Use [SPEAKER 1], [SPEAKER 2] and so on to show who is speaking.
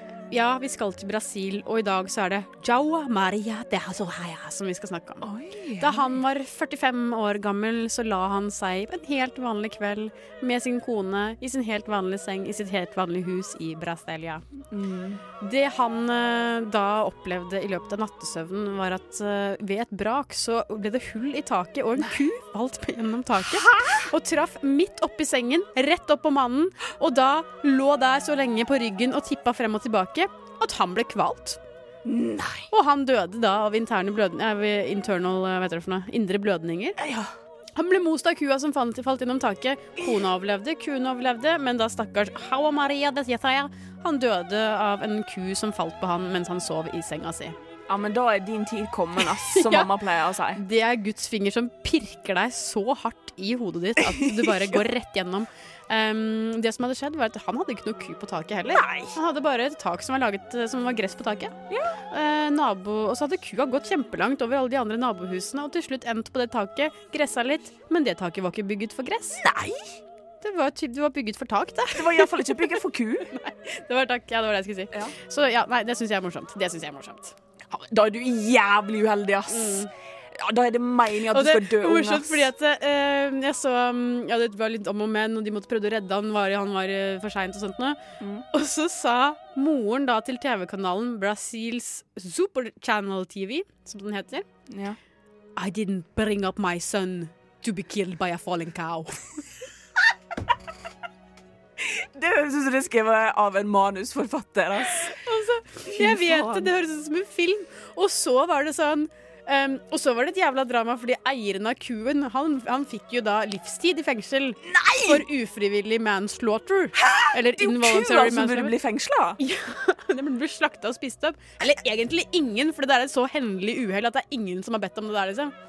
[SPEAKER 1] Ja, vi skal til Brasil, og i dag så er det Jaua Maria de Azoreia som vi skal snakke om.
[SPEAKER 2] Oi.
[SPEAKER 1] Da han var 45 år gammel, så la han seg på en helt vanlig kveld med sin kone i sin helt vanlige seng i sitt helt vanlige hus i Brasilia. Det han eh, da opplevde i løpet av nattesøvnen, var at eh, ved et brak så ble det hull i taket, og en ku falt gjennom taket og traff midt oppi sengen, rett opp på mannen, og da lå der så lenge på ryggen og tippa frem og tilbake at han ble kvalt.
[SPEAKER 2] Nei.
[SPEAKER 1] Og han døde da av interne blødninger Internal, eh, hva heter det for noe? Indre blødninger.
[SPEAKER 2] Ja.
[SPEAKER 1] Han ble most av kua som falt, falt gjennom taket. Kona overlevde, kuen overlevde, men da stakkars Hawa Maria de Jetaya, han døde av en ku som falt på han mens han sov i senga si.
[SPEAKER 2] Ja, men da er din tid kommet, ass, som
[SPEAKER 1] Ja.
[SPEAKER 2] mamma pleier å si.
[SPEAKER 1] Det er Guds finger som pirker deg så hardt i hodet ditt at du bare går rett gjennom. Um, det som hadde skjedd var at Han hadde ikke noe ku på taket heller. Han hadde bare et tak som var, laget, som var gress på taket. Eh, nabo, og så hadde kua gått kjempelangt over alle de andre nabohusene og til slutt endt på det taket, gressa litt, men det taket var ikke bygget for gress. Nei Det var, typ, det var bygget for tak, det.
[SPEAKER 2] Det var iallfall ikke bygget for ku.
[SPEAKER 1] nei, det var tak, ja, det var det jeg skulle si. Så ja, nei, det syns jeg er morsomt. Det synes jeg er morsomt.
[SPEAKER 2] Da er du jævlig uheldig, ass. Ja, da er Mm. det meningen at
[SPEAKER 1] Og
[SPEAKER 2] du
[SPEAKER 1] det
[SPEAKER 2] skal dø
[SPEAKER 1] var
[SPEAKER 2] ung,
[SPEAKER 1] morsomt
[SPEAKER 2] ass.
[SPEAKER 1] fordi at eh, jeg så mm, Ja, det var litt om og men, og de måtte prøvde å redde han, var, han var eh, for seint og sånt noe.
[SPEAKER 2] Mm.
[SPEAKER 1] Og så sa moren da til TV-kanalen Brasils Super Channel TV, som den heter
[SPEAKER 2] Ja.
[SPEAKER 1] I didn't bring up my son to be killed by a falling cow.
[SPEAKER 2] Det høres ut som det er skrevet av en manusforfatter, ass.
[SPEAKER 1] altså, jeg vet det, det høres ut som en film. Og så var det sånn ehm, Og så var det et jævla drama, fordi eieren av kuen, han, han fikk jo da livstid i fengsel. For ufrivillig manslaughter. Eller
[SPEAKER 2] Det er jo kua
[SPEAKER 1] involuntary
[SPEAKER 2] som burde
[SPEAKER 1] manslaughter.
[SPEAKER 2] bli fengsla.
[SPEAKER 1] Den burde bli slakta og spist opp. Eller egentlig ingen, for det der er et så hendelig uhell at det er ingen som har bedt om det der, liksom.